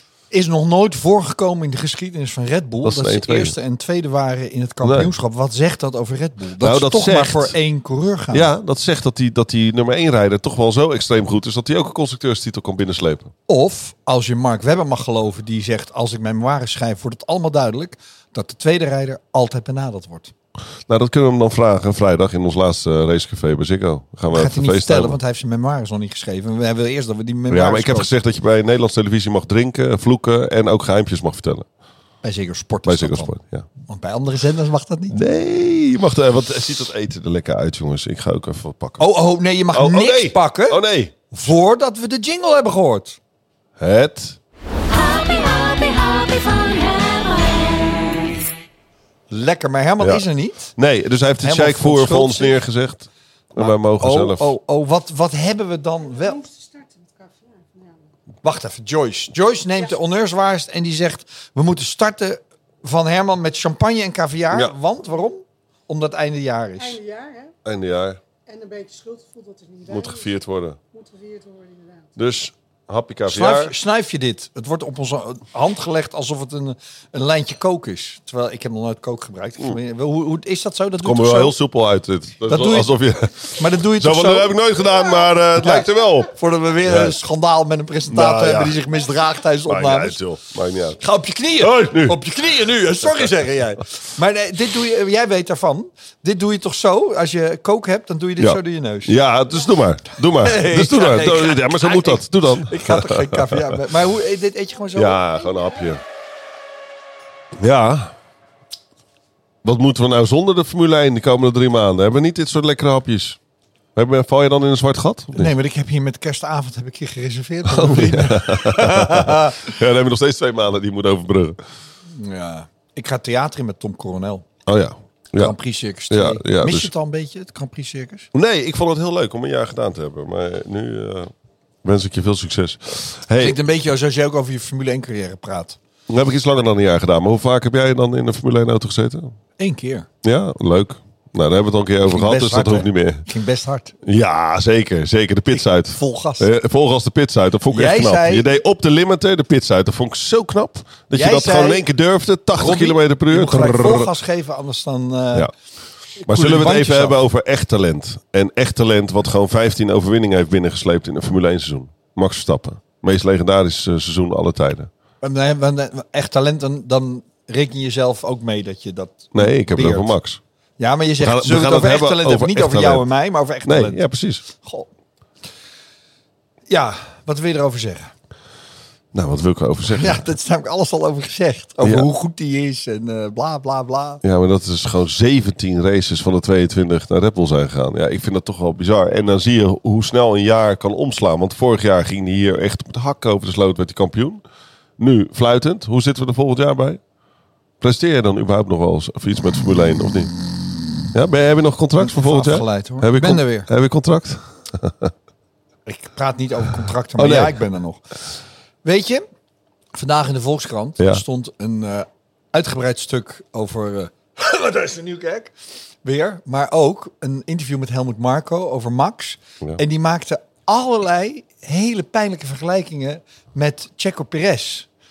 Is nog nooit voorgekomen in de geschiedenis van Red Bull. Dat Dat, is ze de de 1-2. eerste en tweede waren in het kampioenschap. Wat zegt dat over Red Bull? Dat Nou, dat toch maar voor één coureur gaan. Ja, dat zegt dat die, dat die nummer 1 rijder toch wel zo extreem goed is. Dat hij ook een constructeurstitel kan binnenslepen. Of, als je Mark Webber mag geloven, die zegt... als ik mijn memoires schrijf, wordt het allemaal duidelijk... dat de tweede rijder altijd benaderd wordt. Nou, dat kunnen we hem dan vragen vrijdag in ons laatste racecafé bij Ziggo. Gaan we gaat hij even niet vertellen, want hij heeft zijn memoires nog niet geschreven. We willen eerst dat we die memoires... Ja, maar ik heb gezegd dat je bij Nederlands televisie mag drinken, vloeken en ook geheimpjes mag vertellen. Bij Ziggo Sport Bij Ziggo. Sport, ja. Want bij andere zenders mag dat niet. Nee, je mag er, want ziet dat eten er lekker uit, jongens. Ik ga ook even wat pakken. Oh, oh, nee, je mag Oh, oh, niks nee. pakken... Oh nee, voordat we de jingle hebben gehoord. het... Happy, happy, happy. Lekker, maar Herman Ja. is er niet. Nee, dus hij heeft het Sheikh voor, voor ons neergezegd. En wij mogen oh, zelf. Oh, oh, wat, wat hebben we dan wel? Wacht even, Joyce. Joyce neemt de honneurswaarst en die zegt... we moeten starten van Herman met champagne en caviar. Ja. Want, waarom? Omdat het einde jaar is. Einde jaar, hè? Einde jaar En een beetje schuldgevoel dat het niet bij moet gevierd worden. Moet gevierd worden, inderdaad. Dus, happy Snuif, je dit? Het wordt op onze hand gelegd alsof het een, een lijntje kook is. Terwijl ik heb nog nooit kook gebruikt. Hoe, hoe is dat zo? Dat Komt er wel zo? heel soepel uit. Dit. Dat, doe je- alsof je... Maar dat doe je toch zo? dat heb ik nooit gedaan, maar eh, het lijkt er wel. Voordat we weer Ja. een schandaal met een presentator Nou, ja. hebben die zich misdraagt tijdens de niet opnames. niet uit. Ga op je knieën. Hoi, nu. Op je knieën nu. Sorry zeggen jij. Maar nee, dit doe je, jij weet daarvan. Dit doe je toch zo? Als je kook hebt, dan doe je dit zo door je neus. Ja, dus doe maar. Doe maar. Nee, dus doe maar. ja, maar zo moet dat. Doe dan. Ik ga toch geen caviar met. Maar hoe, eet- dit eet je gewoon zo? Ja, gewoon een hapje. Ja. Wat moeten we nou zonder de Formule 1 de komende drie maanden? Hebben we niet dit soort lekkere hapjes? Val je dan in een zwart gat? Nee, maar ik heb hier met kerstavond heb ik hier gereserveerd. Oh, Ja, dan hebben we nog steeds twee maanden die je moet overbruggen. ja. Ik ga theater in met Tom Coronel. Oh ja. ja. Grand Prix Circus 2. Ja, ja, Mis dus- je het al een beetje, het Grand Prix Circus? Nee, ik vond het heel leuk om een jaar gedaan te hebben. Maar nu eh, wens ik je veel succes. Hey, Klinkt een beetje zoals jij ook over je Formule 1 carrière praat. dan heb ik iets langer dan een jaar gedaan. Maar hoe vaak heb jij dan in een Formule 1 auto gezeten? Eén keer. Ja, leuk. Nou, daar hebben we het al een keer over gehad, dus dat hoeft niet meer. Ging best hard. Ja, zeker. Zeker. De pits uit. Vol gas. Eh, volgens de pits uit. Dat vond ik Jij echt knap. zei- Je deed op de limiter de pits uit. Dat vond ik zo knap. Dat Jij je dat zei- gewoon in één keer durfde. 80 Robbie, km per Je uur. moet gelijk vol gas geven, anders dan... eh, Ja. Maar zullen we het even af. hebben over echt talent? En echt talent wat gewoon 15 overwinningen heeft binnengesleept in een Formule 1 seizoen. Max Verstappen. Meest legendarisch eh, seizoen aller tijden. Nee, want, eh, echt talent, dan, dan reken je jezelf ook mee dat je dat... Nee, ik heb het over Max. Ja, maar je zegt, We gaan- zullen we het over echt talent hebben? over Niet over jou en mij, maar over echt Nee, talent. ja precies. Goh. Ja, wat wil je erover zeggen? Nou, wat wil ik erover zeggen? Ja, dat is namelijk alles al over gezegd. Over Ja. hoe goed die is en eh, bla bla bla. Ja, maar dat is gewoon 17 races van de 22 naar Red Bull zijn gegaan. Ja, ik vind dat toch wel bizar. En dan zie je hoe snel een jaar kan omslaan. Want vorig jaar ging hij hier echt met de hak over de sloot werd hij kampioen. Nu fluitend. Hoe zitten we er volgend jaar bij? Presteer je dan überhaupt nog wel eens of iets met Formule 1 of niet? Ja, ben, heb je nog contract voor volgend jaar? hoor. Heb Ik ben er weer. Heb je contract? Ik praat niet over contracten, maar Oh, nee. ja, ik ben er nog. Weet je, vandaag in de Volkskrant Ja. stond een eh, uitgebreid stuk over... eh wat is de Nieuwkerk? Weer. Maar ook een interview met Helmut Marco over Max. Ja. En die maakte allerlei hele pijnlijke vergelijkingen met Checo Perez.